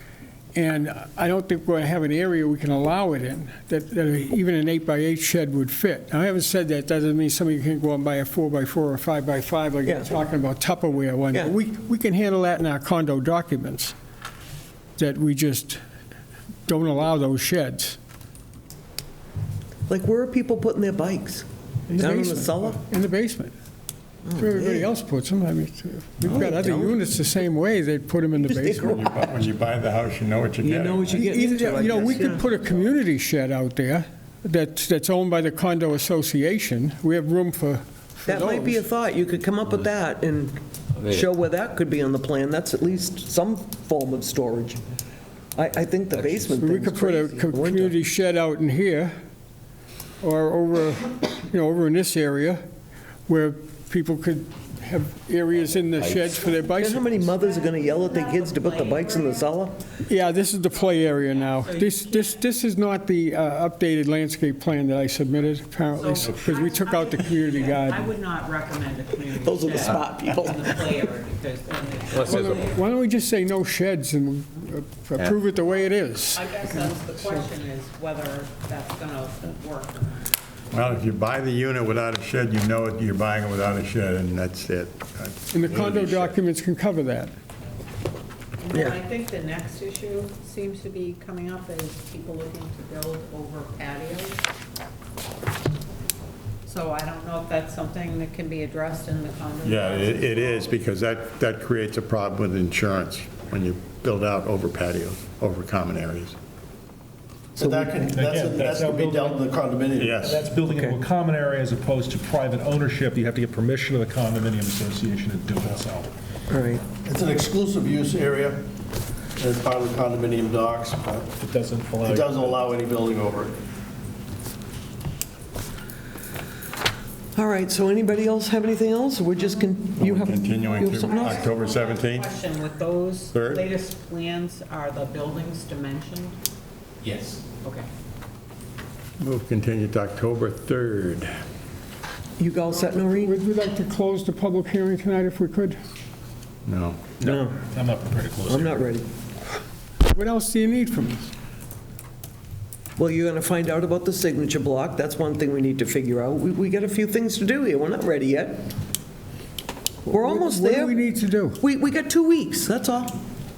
And I don't think we have an area we can allow it in, that, that even an eight by eight shed would fit. Now, I haven't said that, that doesn't mean somebody can't go out and buy a four by four or five by five, like Yeah. you're talking about Tupperware one. Yeah. We, we can handle that in our condo documents, that we just don't allow those sheds. Like, where are people putting their bikes? In the Down in the basement. cellar? Oh, In the basement. That's Where everybody yeah. else puts them, I mean, it's- we've got they other don't. units the same way, they put them in the Just basement. When you bu- when you buy the house, you know what you're You getting. know what you're getting Either, into, that- I you know, we guess, could yeah. put a community shed out there that's, that's owned by the condo association. We have room for, for That might be a those. thought, you could come up with that and show where that could be on the plan, that's at least some form of storage. I, I think the basement We thing's could put a crazy. co- community shed out in here or over, you know, over in this area where people could have areas in the sheds for their You know how bicycles. many mothers are gonna yell at their kids to put the bikes in the cellar? Yeah, this is the play area now. This, this, this is not the uh, updated landscape plan that I submitted apparently, So- because we took out the community I guide. would not recommend a community Those are the shed spot people. In the play area, because then it's- Why don't we just say no sheds and uh, approve it the way it is? I guess that's the question is whether that's going to work. or not. Well, if you buy the unit without a shed, you know it, you're buying it without a shed, and that's it. And the condo documents can cover that. And then I think the next issue seems to be coming up is people looking to build over patios. So I don't know if that's something that can be addressed in the condo. Yeah, it it is, because that, that creates a problem with insurance when you build out over patios, over common areas. So that can, that's, Again, that's that's to be building- dealt with the condominium. Yes. That's building into a common area as opposed to private ownership. You have to get permission of the condominium association to do it, so. All right, It's an exclusive use area, as part of the condominium docs, but It doesn't allow. it doesn't allow any building over it. all right, so anybody else have anything else? We're just, con- you have, you Continuing have to something else? October 17th? Question with those Third. latest plans, are the buildings dimensioned? Yes. Okay. We'll continue to October 3rd. You all set, Noreen? Would we like to close the public hearing tonight if we could? No. No. I'm not prepared to close I'm it. not ready. What else do you need from us? Well, you're gonna find out about the signature block, that's one thing we need to figure out. We, we got a few things to do here, we're not ready yet. We're almost What there. do we need to do? We, we got two weeks, that's all.